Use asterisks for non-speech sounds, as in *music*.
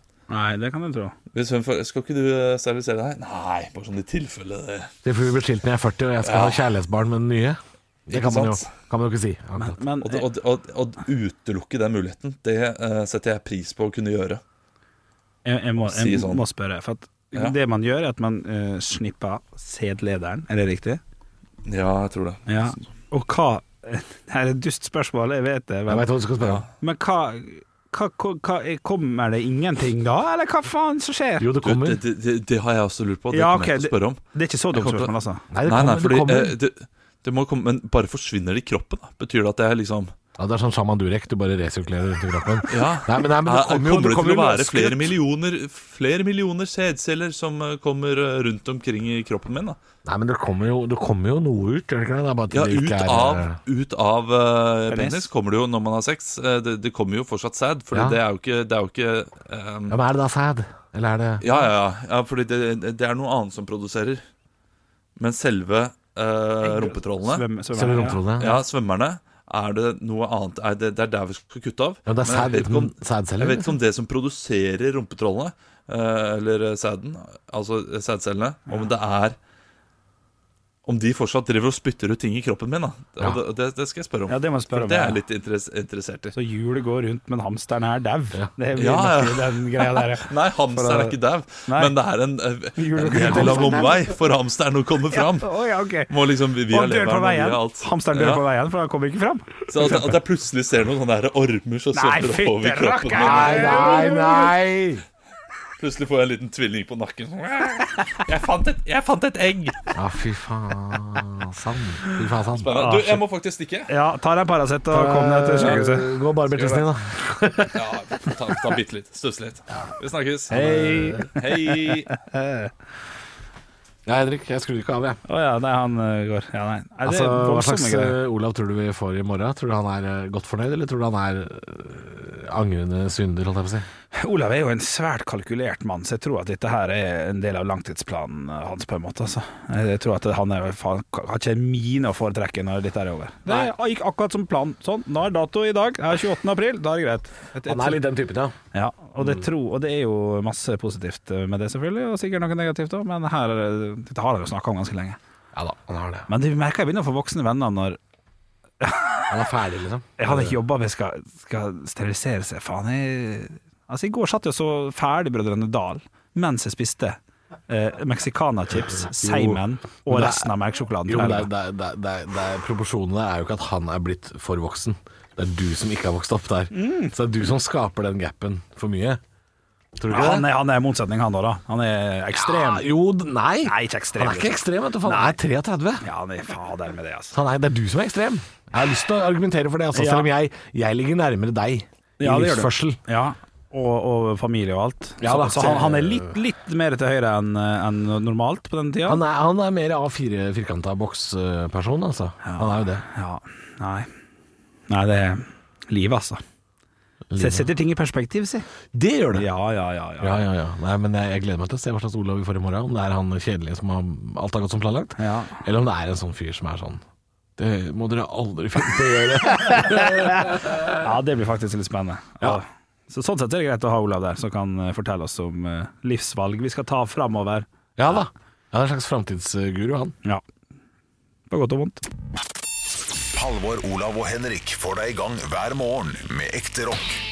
Nei, det kan du tro. Hvis hun får, skal ikke du eh, sterilisere deg? Nei, bare sånn i tilfelle det Det er fordi vi blir skilt når jeg er 40 og jeg skal ha kjærlighetsbarn med den nye. Det kan man jo, kan man jo ikke si. akkurat. Men og, og, og, og utelukke den muligheten, det eh, setter jeg pris på å kunne gjøre. jeg, jeg, må, jeg Si sånn. må spørre. For at Ja. det man gjør, er at man eh, snipper sædlederen. Er det riktig? Ja, jeg tror det. Ja. Og hva *laughs* Det her er et dust spørsmål, jeg vet det. Jeg Men, veit hva du skal spørre om. men hva, hva, hva, hva Kommer det ingenting da, eller hva faen som skjer? Jo, det Du, kommer. det, det, det, det har jeg også lurt på. Det Ja, kommer jeg ok, til å spørre om. Det er ikke så Jeg dumt kommer til å- spørsmål, altså. Nei, Nei, det kommer. nei, fordi det kommer. eh, det, det må komme Men bare forsvinner det i kroppen, da? Betyr det at det er liksom ja, det er sånn Shaman Durek, du bare resirkulerer rundt i kroppen. Ja. Nei, men, nei, men det Eh, kommer jo det til å være løsskrutt. flere millioner Flere millioner sædceller som eh, kommer eh, rundt omkring i kroppen min? da Nei, men det kommer jo, det kommer jo noe ut, gjør det ikke det? det? er bare at Ja, det ut ikke er, av, eh, ut av eh, Penis. penis kommer det jo når man har sex. Eh, det, det kommer jo fortsatt sæd, for Ja. det er jo ikke, det er jo ikke ehm, Ja, men er det da sæd? Eller er det Ja, ja, ja, ja fordi det, det er noe annet som produserer. Men selve eh, rumpetrollene, Svøm- svømmer, selve ja. romtrollene? Ja. ja, svømmerne, er det noe annet er det, det er der vi skal kutte av. Ja, men det Men jeg er sæd vet ikke om- uten sædceller, Jeg vet ikke om det som produserer rumpetrollene, eh, eller sæden, altså sædcellene, om det er om de fortsatt driver og spytter ut ting i kroppen min. Da. Og det, det skal jeg spørre om. Ja, det må jeg spørre om, For det er ja. jeg litt interes- interessert i. Så hjulet går rundt, men hamsteren er dau. Det blir Ja, nok ja. den greia der. ja. *laughs* Nei, hamsteren er For, ikke dau, Nei. men det er en, *laughs* eh, Hjulet en går veldig rundt. lang omvei for hamsteren å komme fram. Ja, å, ja, ok. Må liksom via Og dør på leveren og veien. via alt. Hamsteren dør Ja. på veien, for han kommer ikke fram. Så at, at jeg plutselig ser noen sånne her ormer som Nei, svømmer oppover fytterakker! kroppen min. nei, nei! Plutselig får jeg en liten tvilling på nakken. sånn, Jeg fant et, jeg fant et egg! Ja, fy faen. Sann. Fy faen, sann. Ah, Spennende. Du, jeg må faktisk stikke. Ja, tar deg en Paracet og Ah, kom deg til sykehuset. Gå og barber tissen din, da. Ja, ta, ta bitte litt. Stusse litt. Vi snakkes. Hei. Hei. Ja, Henrik, jeg skrur ikke av, jeg. Å ja, nei, han eh, går. Ja, nei. nei det Altså, er hva slags voldsomme greier. eh, Olav tror du vi får i morgen? Tror du han er eh, godt fornøyd, eller tror du han er eh, angrende synder, holdt jeg på å si? Olav er jo en svært kalkulert mann, så jeg tror at dette her er en del av langtidsplanen eh, hans, på en måte. Altså. Jeg tror at han er, faen, har ikke en mine å foretrekke når dette er over. Det gikk akkurat som plan. Sånn, nå er dato i dag. Det er 28. april, da er det greit. Et- et- Han er litt Mm. den typen, ja. Ja, og det, tro, og det er jo masse positivt eh, med det, selvfølgelig, og sikkert noe negativt òg, men her, er det- dette har jeg jo snakka om ganske lenge. Ja da, han er det. Men det merker jeg begynner å få voksne venner når Han er ferdig, liksom. jeg hadde ikke jobba med skal, skal sterilisere seg. Faen, jeg Altså, i går satt jeg og så ferdig Brødrene Dal mens jeg spiste eh, mexicanachips, Seimen og men det er- resten av melkesjokoladen. Jo, men det er, det er, det er, det er, det er, Proporsjonene er jo ikke at han er blitt for voksen. Det er du som ikke har vokst opp der. Mm. Så det er du som skaper den gapen for mye. Tror Ja, du ikke han, det? er, han er motsetning, han da. da. Han er ekstrem. Ja, jo, d- nei. Nei, ikke ekstrem. liksom. Han er ikke ekstrem, vet du. Faen, han er 33. Ja, han er fader med det, altså. Så han er, det er du som er ekstrem. Jeg har lyst til å argumentere for det, altså, Ja. selv om jeg, jeg ligger nærmere deg i Ja, det gjør du. livsførsel. Ja, og, og familie og alt. Ja da. så så han, han er litt, litt mer til høyre enn enn normalt på denne tida. Han er, han er mer A4 firkanta boksperson, altså. Han er jo det. Ja, nei. Nei, det er livet, altså. Se- Setter ting i perspektiv, si. Det gjør det! Ja, ja, ja. ja. Ja, ja, ja. Nei, men jeg, jeg gleder meg til å se hva slags Olav vi får i morgen. Om det er han kjedelige som har alt har gått som planlagt, Ja. eller om det er en sånn fyr som er sånn Det må dere aldri finne på å gjøre. *laughs* Ja, det blir faktisk litt spennende. Ja. Så Sånn sett er det greit å ha Olav der, som kan eh, fortelle oss om eh, livsvalg vi skal ta framover. ja da. Han er en slags framtidsguru, han. Ja. På godt og vondt. Halvor, Olav og Henrik får deg i gang hver morgen med ekte rock.